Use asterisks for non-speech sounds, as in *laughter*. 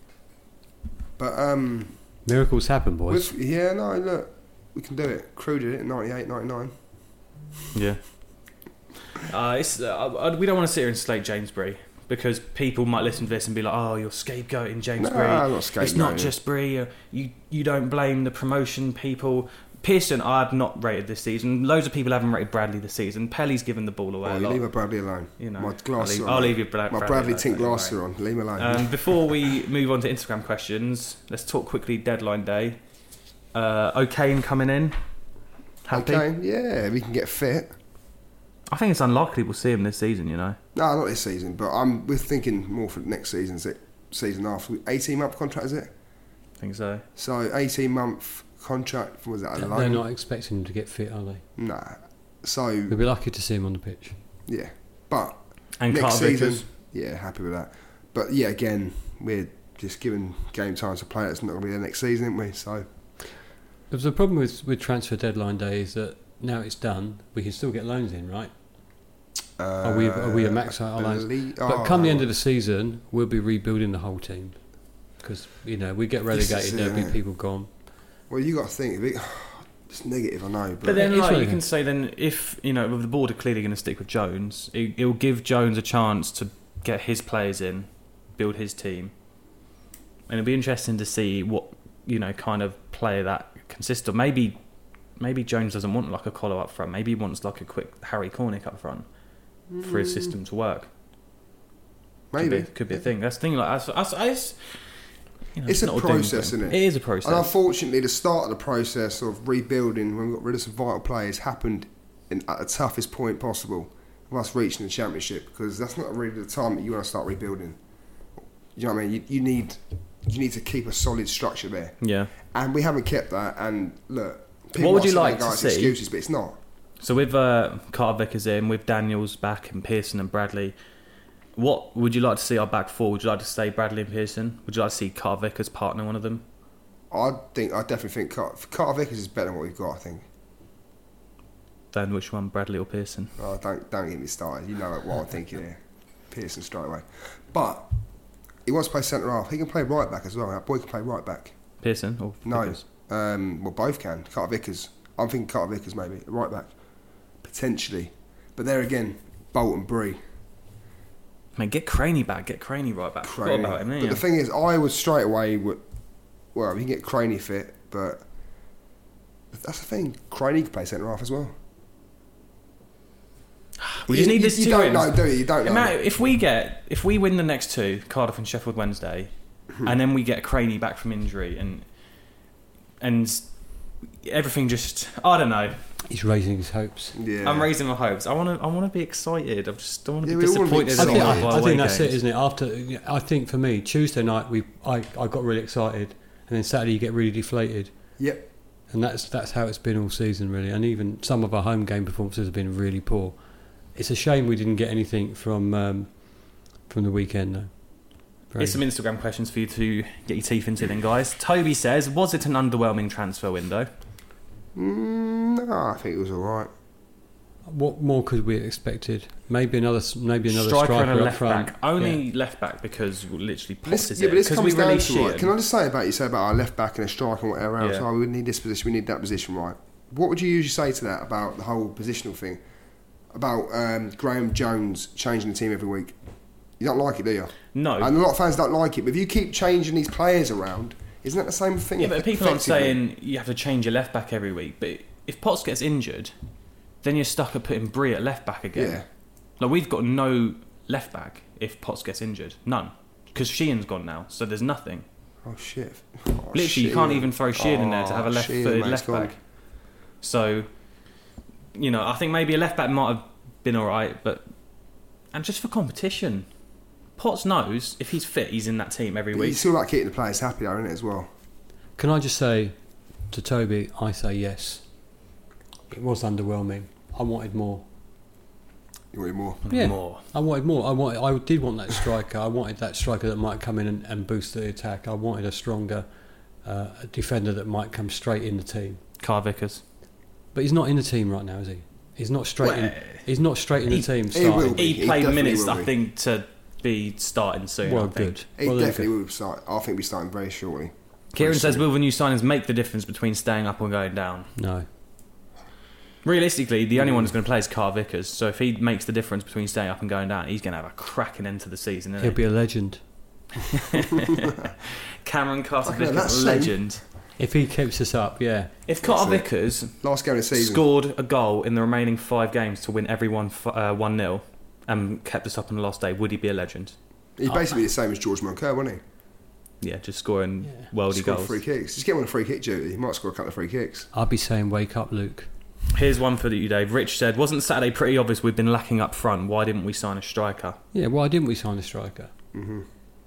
But um, Miracles happen, boys. with, yeah, no, look, we can do it. Crew did it in 98, 99. Yeah. Uh, it's, uh, I- I- we don't want to sit here and slate Jamesbury because people might listen to this and be like, "Oh, you're scapegoating Jamesbury. I'm not It's not scapegoating. just Bree. uh, You you don't blame the promotion people." Pearson, I've not rated this season. Loads of people haven't rated Bradley this season. Pelly's given the ball away Well, a you lot. leave my Bradley alone. You know, my glass. I'll leave- on. I'll leave your Bra- my Bradley Bradley alone, tint don't glass worry. on. Leave me alone. Um, before we move on to Instagram questions, let's talk quickly deadline day. Uh, O'Kane coming in. Happy. okay, yeah, we can get fit. I think it's unlikely we'll see him this season. You know. No, not this season, but I'm we're thinking more for next season. Is it season after? 18 month contract is it? I think so. So 18 month contract was that a They're loan? not expecting him to get fit, are they? Nah. So We'll be lucky to see him on the pitch. yeah, but And next Carter season, Vickers. yeah, happy with that. But yeah, again, we're just giving game time to players. It's not going to be there next season, isn't we? So But The problem with, with transfer deadline day is that now it's done, we can still get loans in, right? uh, Are we, are we a max out our loans? belie- But come the end of the season, we'll be rebuilding the whole team. Because, you know, we get This is relegated, it, there'll be innit? people gone. Oh, well, you got to think. if it- *sighs* It's negative, I know, but, But then, It's like, you really can good. say then if you know the board are clearly going to stick with Jones, it, it'll give Jones a chance to get his players in, build his team, and it'll be interesting to see what you know kind of player that consists of. Maybe, maybe Jones doesn't want like a collar up front. Maybe he wants like a quick Harry Cornick up front for Mm. his system to work. maybe could be, could be a thing. That's the thing. Like that's, that's, that's you know, It's a not doom and process, gloom. isn't it? It is a process. And unfortunately, the start of the process of rebuilding when we got rid of some vital players happened in, at the toughest point possible of us reaching the championship because that's not really the time that you want to start rebuilding. You know what I mean? You, you need you need to keep a solid structure there, yeah. and we haven't kept that. And look, What would are you saying, like to "Oh, it's see?" Excuses, but it's not. So with uh, Carter Vickers in, with Daniels back and Pearson and Bradley, what would you like to see our back four? Would you like to say Bradley and Pearson? Would you like to see Carter Vickers partner one of them? I think I definitely think Car- Carter Vickers is better than what we've got. I think. Then which one, Bradley or Pearson? Oh, don't don't get me started. You know what I'm thinking here. Pearson straight away. But he wants to play centre half. He can play right back as well. That boy can play right back. Pearson or No. Vickers? Um, well, both can. Carter Vickers. I'm thinking Carter Vickers maybe. Right back. Potentially. But there again, Bolton Bree. Man, get Craney back. Get Craney right back. Forgot Craney. about him, but didn't the you? thing is, I was straight away. With, well, you can get Craney fit, but that's the thing. Craney can play centre half as well. we just You- need you- this You two don't in. know, do you? You don't know. Matt, if we get if we win the next two, Cardiff and Sheffield Wednesday, and then we get Craney back from injury and and everything just I don't know. He's raising his hopes. yeah. I'm raising my hopes. I want to. I want to be excited. I just don't want to Yeah, be we all wanna be disappointed. I think, excited. about I, our I away think that's it, games. isn't it? After I think for me, Tuesday night we I, I got really excited, and then Saturday you get really deflated, Yep. and that's that's how it's been all season really. And even some of our home game performances have been really poor. It's a shame we didn't get anything from um, from the weekend though. Very Here's some Instagram questions for you to get your teeth into, then, guys. Toby says, "Was it an underwhelming transfer window?" Mm, no, I think it was all right. What more could we have expected? Maybe another, s- maybe another striker, striker, and a up left front. back. Only left back because we literally This- posted yeah, it. but this 'Cause comes we down really to right. shit. Can I just say about you say about our left back and a striker and whatever else? Yeah. Oh, we need this position, we need that position, right? What would you usually say to that about the whole positional thing? About um, Graham Jones changing the team every week? You don't like it, do you? No. And a lot of fans don't like it. But if you keep changing these players around, isn't that the same thing? Yeah, but people aren't effectively? saying you have to change your left back every week. But if Potts gets injured, then you're stuck at putting Bree at left back again. Yeah. Like we've got no left back if Potts gets injured, none, because Sheehan's gone now, so there's nothing. Oh shit! Oh, Literally, you shit. can't even throw Sheehan in there to Oh, have a Sheehan, left-footed mate, left it's gone. back. So, you know, I think maybe a left back might have been all right, but and just for competition, Potts knows if he's fit, he's in that team every But week. You still like keeping the players happy, though, isn't it? As well. Can I just say to Toby, I say yes. It was underwhelming. I wanted more. You want more? Yeah. More. I wanted more. I wanted, I did want that striker. I wanted that striker that might come in and, and boost the attack. I wanted a stronger uh, defender that might come straight in the team. Carl Vickers. But he's not in the team right now, is he? He's not straight in. Well, He's not straight in the he- team. he will starting. be. He He played definitely minutes, will I be. think, to be starting soon. I Well, think. good. It well, then definitely will start. I think we'll be starting very shortly. Kieran says, Very "Will the new signings make the difference between staying up or going down?" good. No. Realistically, the only one who's going to play is Carl Vickers. So if he makes the difference between staying up and going down, he's going to have a cracking end to the season. He'll Isn't he? be a legend. Cameron Fucking Carter hell, Vickers, that's soon. legend. If he keeps us up, yeah. If Carter That's it. Vickers soon. Last game of the season. scored a goal in the remaining five games to win every one f- uh, one 0 and kept us up on the last day, would he be a legend? He's Ah. basically the same as George Moncur, wasn't he? Yeah, just scoring Yeah. worldy Scored goals. free kicks. Just get him on a free kick duty. He might score a couple of free kicks. I'd be saying, wake up, Luke. Here's one for you, Dave. Rich said, "Wasn't Saturday pretty obvious? We've been lacking up front. Why didn't we sign a striker?" Yeah. Why didn't we sign a striker? Mm-hmm.